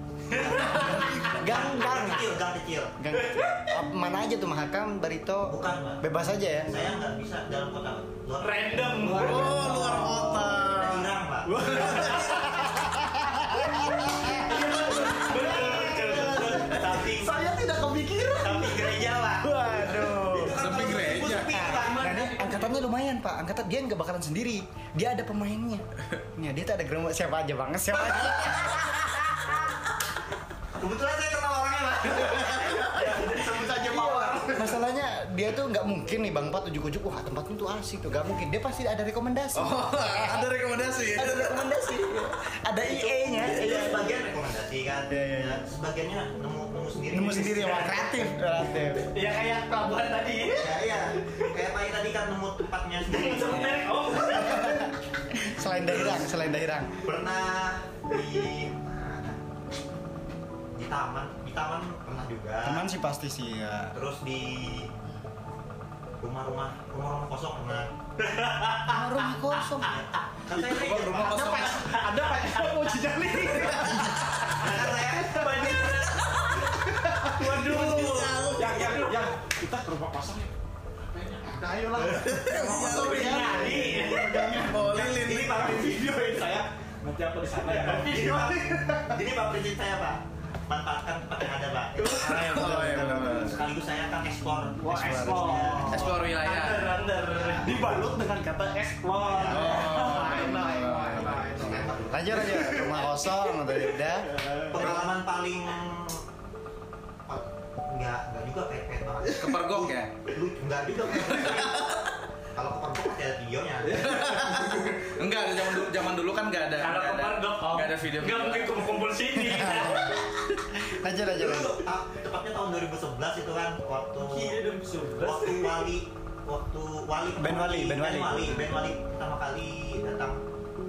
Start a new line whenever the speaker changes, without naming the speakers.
Gang, gang.
kecil gang kecil
Gang, Ap- mana aja tuh Mahakam, Barito?
bukan Pak.
Bebas aja ya.
saya nggak bisa dalam kota luar
Random.
Oh, luar kota.
Ada Irang pak tapi
Saya tidak kepikiran.
tapi gereja pak
Waduh.
Itu kan
Tapi
kalau
gereja.
sepi, Pak.
Nah, ini angkatannya lumayan pak, angkatan dia nggak bakalan sendiri, dia ada pemainnya. Nih dia tuh ada gerombolan siapa aja bang, siapa aja.
kebetulan saya kenal orangnya pak
Sebut saja
Iya,
mawar.
Pak. Masalahnya dia tuh nggak mungkin nih bang Pat ujuk-ujuk, wah tempatnya tuh asik tuh, nggak mungkin. Dia pasti ada rekomendasi,
ada rekomendasi
ada rekomendasi, ada IE-nya.
itu sebagian rekomendasi kan
Iya, iya, iya.
sebagiannya nemu nemu sendiri
Nemu sendiri ya, wah kreatif, kreatif.
Ya kayak pelabuhan tadi.
ya iya kayak tadi tadi kan nemu tempatnya sendiri
Merek om.
Selain daerah, selain daerah.
pernah di mana? di taman di taman pernah juga
Teman sih pasti sih ya.
terus di rumah-rumah rumah-rumah kosong pernah
Rumah kosong.
kan saya gereja
rumah
Pak.
kosong
Ada Pak, ada mau jejali.
Nah, kan saya banyak waduh
Yang yang yang Ya, kita ke rumah kosong ya. Nah, ayolah. Rumah kosong ya.
Iya.
oh lilin
ini pak ya.
Videoin saya. Nanti aku di sana ya.
jadi pak prinsip saya pak manfaatkan tempat yang ada pak
oh iya benar
sekaligus saya akan ekspor
Wah, explore.
Explore wilayah.
Under, under.
Dibalut dengan kata explore.
Iya.
Oh,
Main, main, main, main.
Lanjut aja rumah kosong atau udah.
pengalaman paling enggak enggak juga kayak kayak banget
kepergok ya
lu enggak juga kalau ke Pemprov pasti ada videonya
Iya.
enggak ada zaman dulu zaman dulu kan enggak ada
Kalau
enggak ada
kemarin dok,
enggak ada video
Gak mungkin kumpul-kumpul sini.
Lanjut lanjut.
dulu
lanjut.
ta- tepatnya tahun 2011 itu kan waktu
Iya.
Gila dong sebelas.
waktu wali waktu wali
Ben Wali, Ben
Ben
Wali.
Wali Ben Wali pertama kali datang